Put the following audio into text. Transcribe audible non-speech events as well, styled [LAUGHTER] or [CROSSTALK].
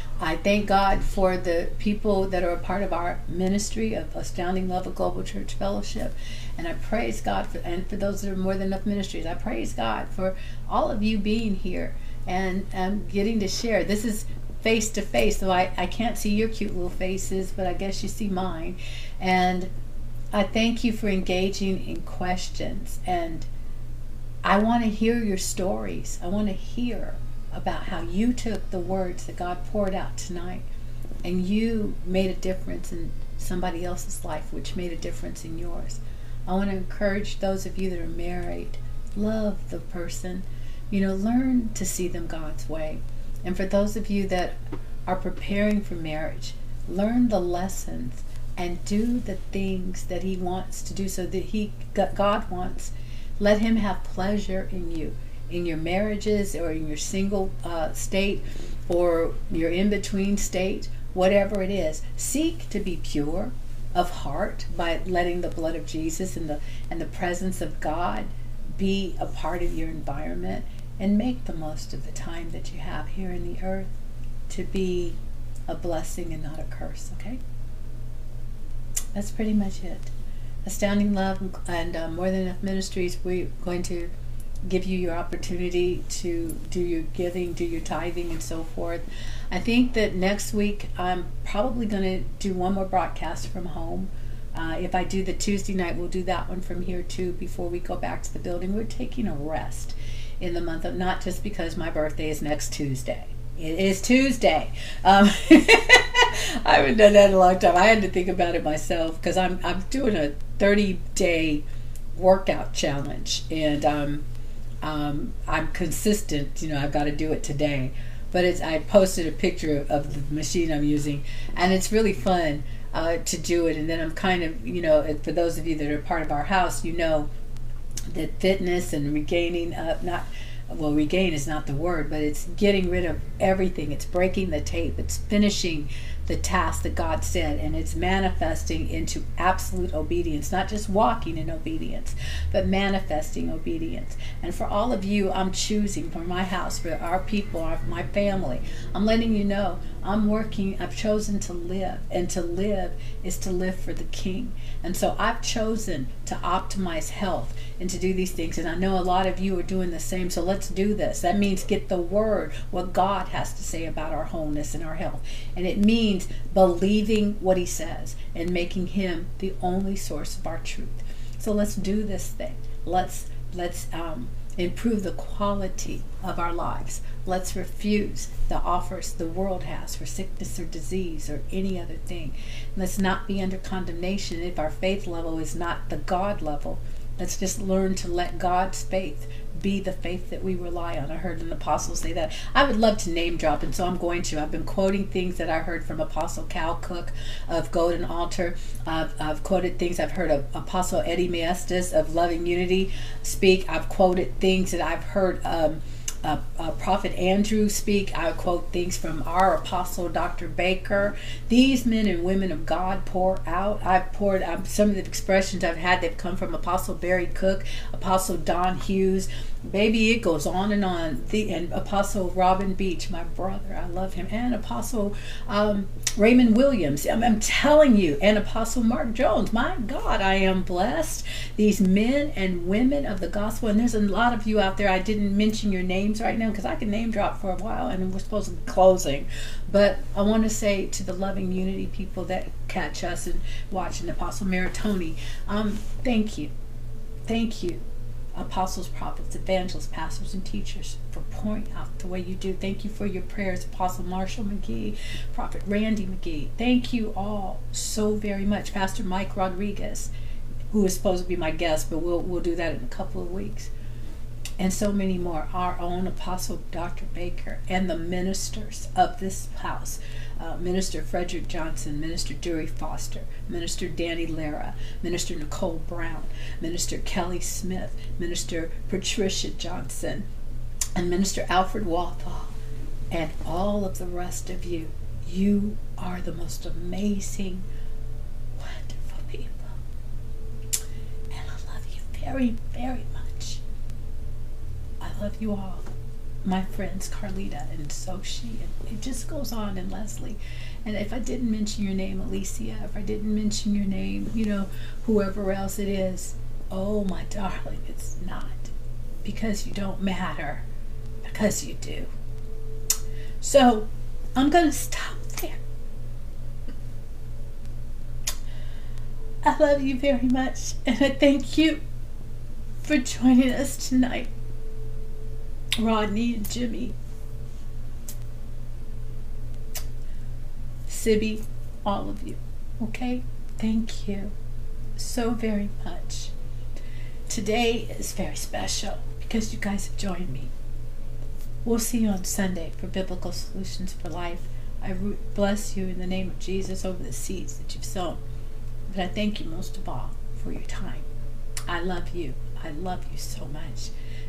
I thank God for the people that are a part of our ministry of Astounding Love of Global Church Fellowship. And I praise God for, and for those that are more than enough ministries, I praise God for all of you being here and, and getting to share. This is face to face, so I, I can't see your cute little faces, but I guess you see mine. And I thank you for engaging in questions. And I want to hear your stories. I want to hear about how you took the words that God poured out tonight and you made a difference in somebody else's life, which made a difference in yours. I want to encourage those of you that are married, love the person, you know, learn to see them God's way. And for those of you that are preparing for marriage, learn the lessons and do the things that He wants to do so that He, God wants. Let Him have pleasure in you in your marriages or in your single uh, state or your in between state, whatever it is, seek to be pure of heart by letting the blood of Jesus and the and the presence of God be a part of your environment and make the most of the time that you have here in the earth to be a blessing and not a curse, okay? That's pretty much it. Astounding Love and uh, More Than Enough Ministries, we're going to give you your opportunity to do your giving, do your tithing, and so forth. I think that next week I'm probably going to do one more broadcast from home. Uh, if I do the Tuesday night, we'll do that one from here too before we go back to the building. We're taking a rest in the month of not just because my birthday is next Tuesday. It is Tuesday. Um, [LAUGHS] I haven't done that in a long time. I had to think about it myself because I'm I'm doing a 30 day workout challenge and um, um, I'm consistent. You know, I've got to do it today. But it's I posted a picture of the machine I'm using, and it's really fun uh, to do it. And then I'm kind of, you know, for those of you that are part of our house, you know that fitness and regaining, uh, not well, regain is not the word, but it's getting rid of everything. It's breaking the tape. It's finishing the task that God said, and it's manifesting into absolute obedience, not just walking in obedience, but manifesting obedience. And for all of you, I'm choosing for my house, for our people, our, my family, I'm letting you know I'm working, I've chosen to live, and to live is to live for the King. And so I've chosen to optimize health and to do these things. And I know a lot of you are doing the same. So let's do this. That means get the word, what God has to say about our wholeness and our health. And it means believing what He says and making Him the only source of our truth. So let's do this thing. Let's let's um, improve the quality of our lives. Let's refuse the offers the world has for sickness or disease or any other thing. Let's not be under condemnation if our faith level is not the God level. Let's just learn to let God's faith be the faith that we rely on. I heard an apostle say that. I would love to name drop, and so I'm going to. I've been quoting things that I heard from Apostle Cal Cook of Golden Altar. I've, I've quoted things I've heard of Apostle Eddie Maestas of Loving Unity speak. I've quoted things that I've heard. Um, uh, uh, Prophet Andrew speak. I quote things from our apostle, Dr. Baker. These men and women of God pour out. I've poured um, some of the expressions I've had, they've come from Apostle Barry Cook, Apostle Don Hughes, Baby, it goes on and on. The and Apostle Robin Beach, my brother, I love him, and Apostle um, Raymond Williams. I'm, I'm, telling you, and Apostle Mark Jones. My God, I am blessed. These men and women of the gospel, and there's a lot of you out there. I didn't mention your names right now because I can name drop for a while, and we're supposed to be closing. But I want to say to the loving unity people that catch us and watching Apostle Maritoni, um, thank you, thank you apostles, prophets, evangelists, pastors, and teachers for pouring out the way you do. Thank you for your prayers, Apostle Marshall McGee, Prophet Randy McGee. Thank you all so very much. Pastor Mike Rodriguez, who is supposed to be my guest, but we'll, we'll do that in a couple of weeks. And so many more. Our own Apostle Dr. Baker and the ministers of this house uh, Minister Frederick Johnson, Minister Dury Foster, Minister Danny Lara, Minister Nicole Brown, Minister Kelly Smith, Minister Patricia Johnson, and Minister Alfred Walthall, and all of the rest of you. You are the most amazing, wonderful people. And I love you very, very much. I love you all. my friends Carlita and Soshi, and it just goes on, and Leslie. And if I didn't mention your name, Alicia, if I didn't mention your name, you know, whoever else it is, oh my darling, it's not. Because you don't matter, because you do. So I'm going to stop there. I love you very much, and I thank you for joining us tonight. Rodney and Jimmy, Sibby, all of you. Okay? Thank you so very much. Today is very special because you guys have joined me. We'll see you on Sunday for Biblical Solutions for Life. I bless you in the name of Jesus over the seeds that you've sown. But I thank you most of all for your time. I love you. I love you so much.